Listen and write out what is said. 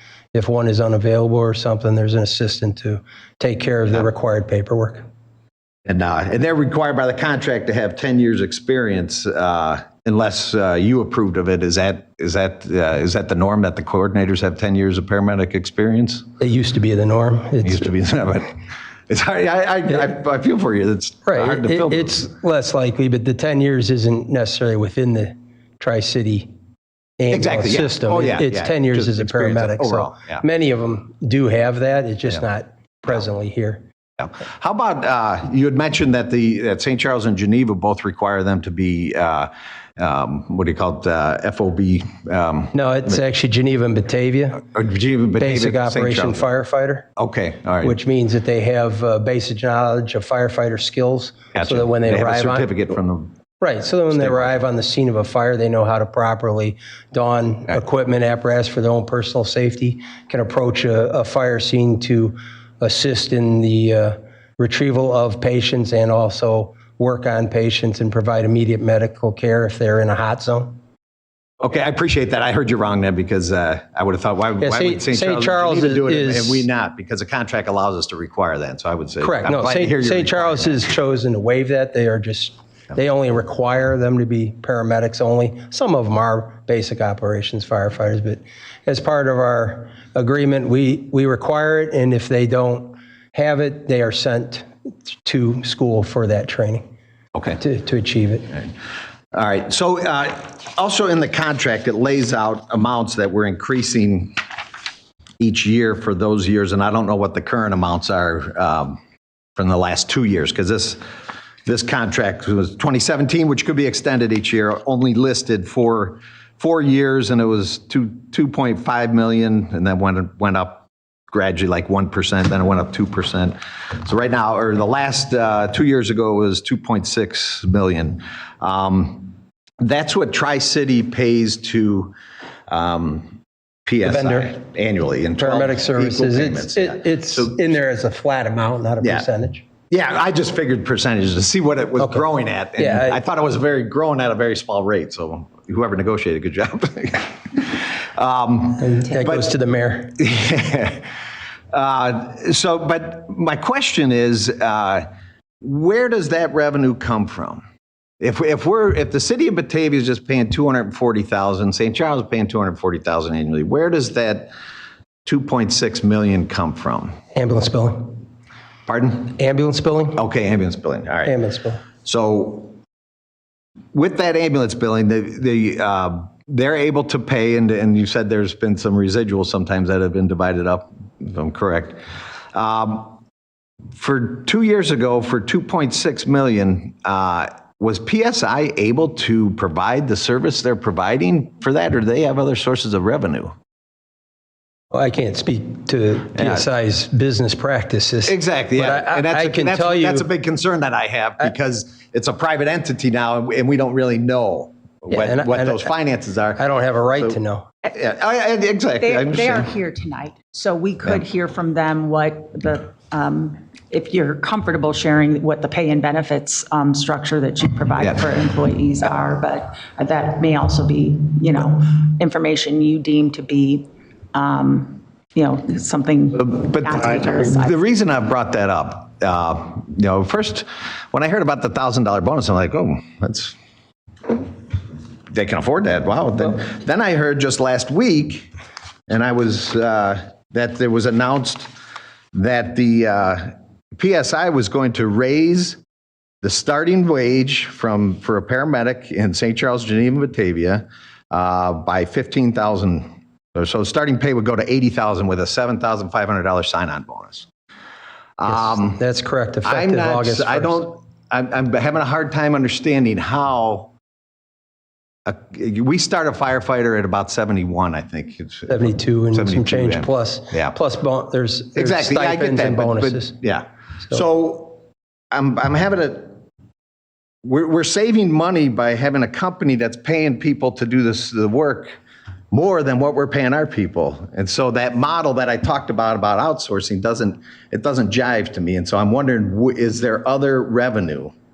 if one is unavailable or something, there's an assistant to take care of the required paperwork. And, uh, and they're required by the contract to have 10 years' experience uh, unless uh, you approved of it. Is that, is that, uh, is that the norm that the coordinators have 10 years of paramedic experience? It used to be the norm. It It's, used to be, but it's hard, I, I- I, I feel for you. It's right. hard to it- fill. it's less likely, but the 10 years isn't necessarily within the Tri City Exactly, yeah. system. Oh, It- yeah, it's yeah. 10 years Just as a experience paramedic. overall, so yeah. many of them do have that. It's just not presently here. Yeah. How about, uh, you had mentioned that the, that St. Charles and Geneva both require them to be, uh, um, what do you call it, uh, FOB? um, No, it's actually Geneva and Batavia, or Geneva, but basic David, St. operation Charles. firefighter. Okay, all right. which means that they have uh, basic knowledge of firefighter skills, Gotcha. so that when they, have a arrive on Certificate from the right, so that when they arrive on the scene of a fire, they know how to properly don equipment apparatus for their own personal safety, can approach a, a fire scene to assist in the uh, retrieval of patients and also work on patients and provide immediate medical care if they're in a hot zone. Okay, I appreciate that. I heard you wrong then because uh, I would have thought, why, why St- would St. St. Charles, Charles Geneva do it and- is- and we not? Because the contract allows us to require that. So I would say, Correct. I'm No, glad to St. hear you're St. requiring Charles has chosen to waive that. They are just, they only require them to be paramedics only. Some of them are basic operations firefighters, but as part of our agreement, we, we require it, and if they don't have it, they are sent to school for that training that. Okay. to, to achieve it. All right, so uh, also in the contract, it lays out amounts that we're increasing each year for those years, and I don't know what the current amounts are um, from the last two years, because this, this contract was 2017, which could be extended each year, only listed for four years, and it was two 2.5 million, and then went, went up gradually like 1%, then it went up 2%. So right now, or the last, uh, two years ago, it was 2.6 million. Um, That's what Tri-City pays to um, PSI vendor. annually in 12 Paramedic equal services, payments, it's, yeah. it- it's in there as a flat amount, not a Yeah. percentage. Yeah, I just figured percentages to see what it was growing at. And Yeah, I, I- thought it was very growing at a very small rate. So whoever negotiated, good job. um, That goes to the mayor. uh, so, but my question is, uh, where does that revenue come from? If, if we're if the city of Batavia is just paying two hundred forty thousand, St. Charles is paying two hundred forty thousand annually. Where does that two point six million come from? Ambulance billing. Pardon? Ambulance billing? Okay, ambulance billing. All right. Ambulance billing. So with that ambulance billing, the, the, uh, they're able to pay, and, and you said there's been some residuals sometimes that have been divided up, if I'm correct. Um, For two years ago, for 2.6 million, uh, was PSI able to provide the service they're providing for that, or do they have other sources of revenue? Well, I can't speak to Yeah. PSI's business practices. Exactly, But yeah. I- and that's I a- can that's, tell you- That's a big concern that I have because it's a private entity now and we don't really know what, and I- what and I- those finances are. I don't have a right to know. Yeah, I, I, exactly. I They, they are understand. here tonight, so we could hear from them what the, um, if you're comfortable sharing what the pay and benefits um, structure that you Yeah. provide for employees are, but that may also be, you know, information you deem to be, um, you know, something But not to be criticized. the reason I brought that up, uh, you know, first, when I heard about the thousand dollar bonus, I'm like, oh, that's they can afford that. Wow. Then, then I heard just last week, and I was uh, that there was announced that the uh, PSI was going to raise the starting wage from for a paramedic in St. Charles, Geneva, Batavia, uh, by fifteen thousand. So starting pay would go to eighty thousand with a seven thousand five hundred dollar sign-on bonus. Um, That's correct, I'm effective not. August 1st. I don't. I'm, I'm having a hard time understanding how. A, we start a firefighter at about seventy-one, I think. It's- 72 and some 72, change yeah. plus. Yeah. Plus, bon- there's there's Exactly. Yeah, I get stipends that. and but- but- bonuses. Yeah. So I'm, I'm having a, we're, we're saving money by having a company that's paying people to do this, the work more than what we're paying our people. And so that model that I talked about, about outsourcing doesn't, it doesn't jive to me. And so I'm wondering, wh- is there other revenue